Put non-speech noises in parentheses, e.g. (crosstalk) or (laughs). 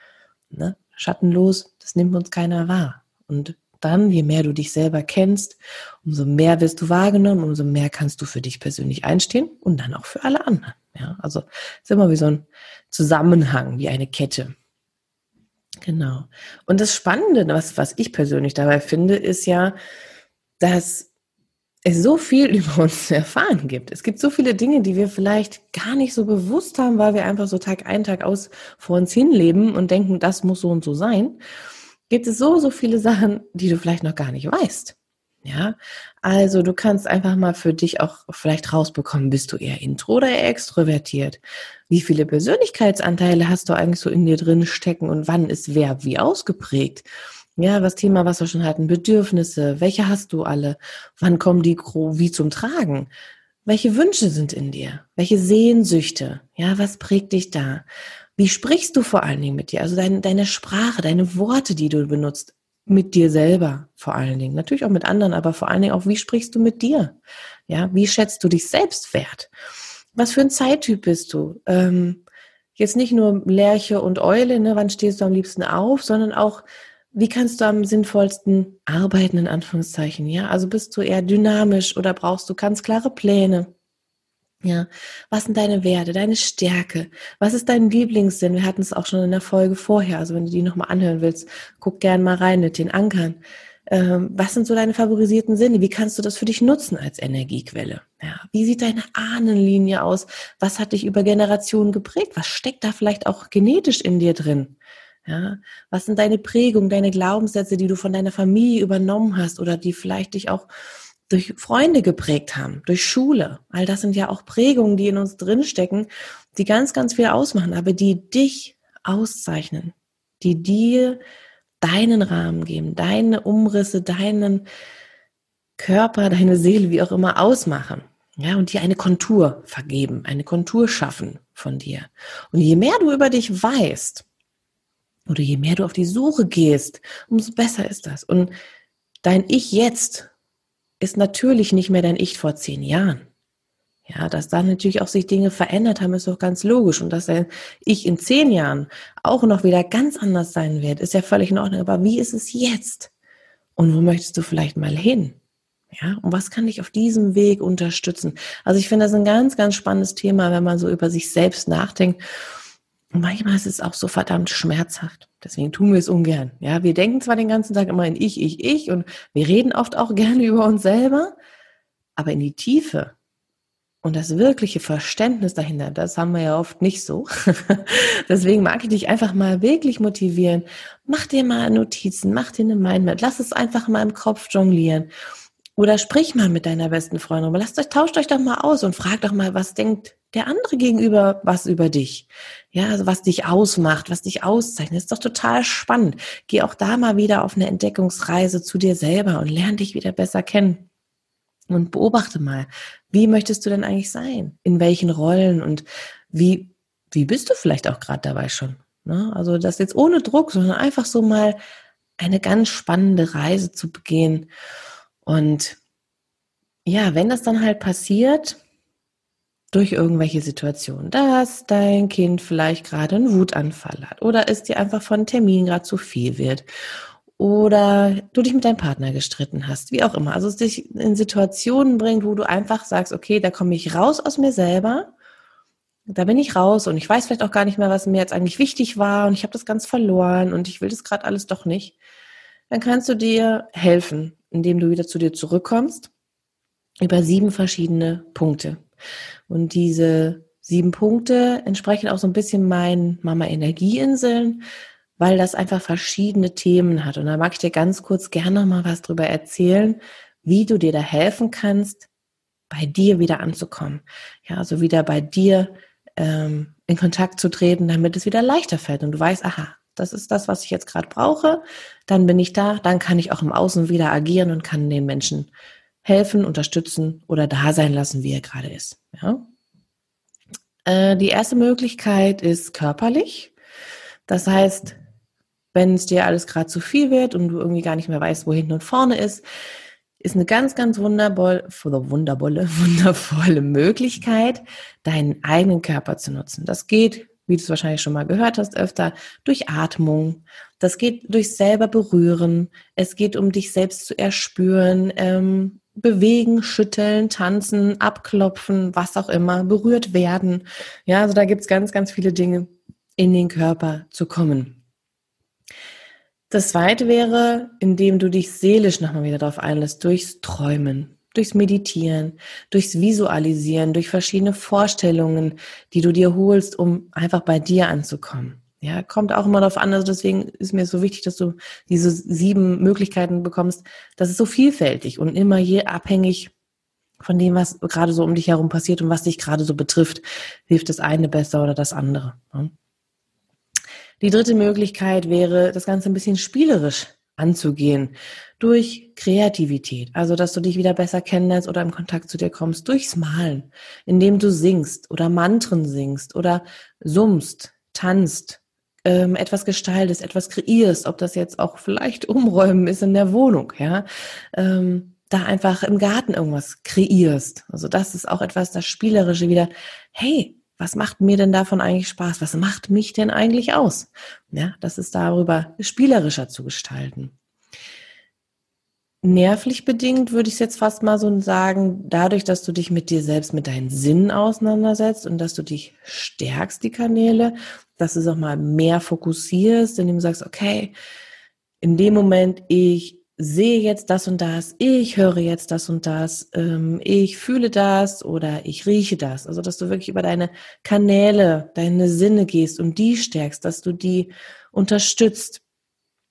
Ne? Schattenlos, das nimmt uns keiner wahr. Und dann, je mehr du dich selber kennst, umso mehr wirst du wahrgenommen, umso mehr kannst du für dich persönlich einstehen und dann auch für alle anderen. Ja, also ist immer wie so ein Zusammenhang, wie eine Kette. Genau. Und das Spannende, was, was ich persönlich dabei finde, ist ja, dass es so viel (laughs) über uns zu erfahren gibt. Es gibt so viele Dinge, die wir vielleicht gar nicht so bewusst haben, weil wir einfach so Tag ein, Tag aus vor uns hinleben und denken, das muss so und so sein. Gibt es so, so viele Sachen, die du vielleicht noch gar nicht weißt. Ja, also du kannst einfach mal für dich auch vielleicht rausbekommen, bist du eher intro oder eher extrovertiert? Wie viele Persönlichkeitsanteile hast du eigentlich so in dir drin stecken und wann ist wer wie ausgeprägt? Ja, was Thema, was wir schon hatten, Bedürfnisse, welche hast du alle? Wann kommen die wie zum Tragen? Welche Wünsche sind in dir? Welche Sehnsüchte? Ja, was prägt dich da? Wie sprichst du vor allen Dingen mit dir? Also dein, deine Sprache, deine Worte, die du benutzt, mit dir selber vor allen Dingen. Natürlich auch mit anderen, aber vor allen Dingen auch, wie sprichst du mit dir? Ja, wie schätzt du dich selbst wert? Was für ein Zeittyp bist du? Ähm, jetzt nicht nur Lerche und Eule, ne, wann stehst du am liebsten auf, sondern auch, wie kannst du am sinnvollsten arbeiten, in Anführungszeichen, ja? Also bist du eher dynamisch oder brauchst du ganz klare Pläne? Ja, was sind deine Werte, deine Stärke? Was ist dein Lieblingssinn? Wir hatten es auch schon in der Folge vorher. Also wenn du die nochmal anhören willst, guck gern mal rein mit den Ankern. Ähm, was sind so deine favorisierten Sinne? Wie kannst du das für dich nutzen als Energiequelle? Ja, wie sieht deine Ahnenlinie aus? Was hat dich über Generationen geprägt? Was steckt da vielleicht auch genetisch in dir drin? Ja, was sind deine Prägungen, deine Glaubenssätze, die du von deiner Familie übernommen hast oder die vielleicht dich auch durch Freunde geprägt haben, durch Schule. All das sind ja auch Prägungen, die in uns drinstecken, die ganz, ganz viel ausmachen, aber die dich auszeichnen, die dir deinen Rahmen geben, deine Umrisse, deinen Körper, deine Seele, wie auch immer, ausmachen. Ja, und dir eine Kontur vergeben, eine Kontur schaffen von dir. Und je mehr du über dich weißt, oder je mehr du auf die Suche gehst, umso besser ist das. Und dein Ich jetzt ist natürlich nicht mehr dein Ich vor zehn Jahren. Ja, dass da natürlich auch sich Dinge verändert haben, ist doch ganz logisch. Und dass dein Ich in zehn Jahren auch noch wieder ganz anders sein wird, ist ja völlig in Ordnung. Aber wie ist es jetzt? Und wo möchtest du vielleicht mal hin? Ja, und was kann dich auf diesem Weg unterstützen? Also ich finde das ein ganz, ganz spannendes Thema, wenn man so über sich selbst nachdenkt und manchmal ist es auch so verdammt schmerzhaft. Deswegen tun wir es ungern. Ja, wir denken zwar den ganzen Tag immer in ich, ich, ich und wir reden oft auch (laughs) gerne über uns selber, aber in die Tiefe und das wirkliche Verständnis dahinter, das haben wir ja oft nicht so. (laughs) Deswegen mag ich dich einfach mal wirklich motivieren. Mach dir mal Notizen, mach dir eine Mindmap, lass es einfach mal im Kopf jonglieren. Oder sprich mal mit deiner besten Freundin. Lasst euch, tauscht euch doch mal aus und fragt doch mal, was denkt der andere gegenüber was über dich. Ja, also was dich ausmacht, was dich auszeichnet. ist doch total spannend. Geh auch da mal wieder auf eine Entdeckungsreise zu dir selber und lern dich wieder besser kennen. Und beobachte mal, wie möchtest du denn eigentlich sein? In welchen Rollen und wie, wie bist du vielleicht auch gerade dabei schon? Ne? Also das jetzt ohne Druck, sondern einfach so mal eine ganz spannende Reise zu begehen. Und ja, wenn das dann halt passiert, durch irgendwelche Situationen, dass dein Kind vielleicht gerade einen Wutanfall hat oder es dir einfach von Termin gerade zu viel wird oder du dich mit deinem Partner gestritten hast, wie auch immer. Also es dich in Situationen bringt, wo du einfach sagst, okay, da komme ich raus aus mir selber, da bin ich raus und ich weiß vielleicht auch gar nicht mehr, was mir jetzt eigentlich wichtig war und ich habe das ganz verloren und ich will das gerade alles doch nicht. Dann kannst du dir helfen, indem du wieder zu dir zurückkommst über sieben verschiedene Punkte. Und diese sieben Punkte entsprechen auch so ein bisschen meinen Mama Energieinseln, weil das einfach verschiedene Themen hat. Und da mag ich dir ganz kurz gerne noch mal was drüber erzählen, wie du dir da helfen kannst, bei dir wieder anzukommen. Ja, also wieder bei dir ähm, in Kontakt zu treten, damit es wieder leichter fällt und du weißt, aha, das ist das, was ich jetzt gerade brauche. Dann bin ich da, dann kann ich auch im Außen wieder agieren und kann den Menschen helfen, unterstützen oder da sein lassen, wie er gerade ist. Ja? Äh, die erste Möglichkeit ist körperlich. Das heißt, wenn es dir alles gerade zu viel wird und du irgendwie gar nicht mehr weißt, wo hinten und vorne ist, ist eine ganz, ganz wundervolle, wundervolle, (laughs) wundervolle Möglichkeit, deinen eigenen Körper zu nutzen. Das geht, wie du es wahrscheinlich schon mal gehört hast, öfter durch Atmung. Das geht durch selber berühren. Es geht um dich selbst zu erspüren, ähm, bewegen, schütteln, tanzen, abklopfen, was auch immer, berührt werden. Ja, also da gibt's ganz, ganz viele Dinge, in den Körper zu kommen. Das zweite wäre, indem du dich seelisch nochmal wieder darauf einlässt, durchs Träumen, durchs Meditieren, durchs Visualisieren, durch verschiedene Vorstellungen, die du dir holst, um einfach bei dir anzukommen. Ja, kommt auch immer darauf an, also deswegen ist mir so wichtig, dass du diese sieben Möglichkeiten bekommst. Das ist so vielfältig und immer je abhängig von dem, was gerade so um dich herum passiert und was dich gerade so betrifft, hilft das eine besser oder das andere. Die dritte Möglichkeit wäre, das Ganze ein bisschen spielerisch anzugehen. Durch Kreativität. Also, dass du dich wieder besser kennenlernst oder im Kontakt zu dir kommst. Durchs Malen. Indem du singst oder Mantren singst oder summst, tanzt, ähm, etwas gestaltest, etwas kreierst. Ob das jetzt auch vielleicht (laughs) umräumen ist in der Wohnung, ja. Ähm, da einfach im Garten irgendwas kreierst. Also das ist auch etwas, das Spielerische wieder, hey, was macht mir denn davon eigentlich Spaß? Was macht mich denn eigentlich aus? Ja, das ist darüber spielerischer zu gestalten. Nervlich bedingt würde ich es jetzt fast mal so sagen, dadurch, dass du dich mit dir selbst, mit deinen Sinnen auseinandersetzt und dass du dich stärkst, die Kanäle, dass du es auch mal mehr fokussierst, indem du sagst, okay, in dem Moment, ich sehe jetzt das und das, ich höre jetzt das und das, ähm, ich fühle das oder ich rieche das. Also, dass du wirklich über deine Kanäle, deine Sinne gehst und die stärkst, dass du die unterstützt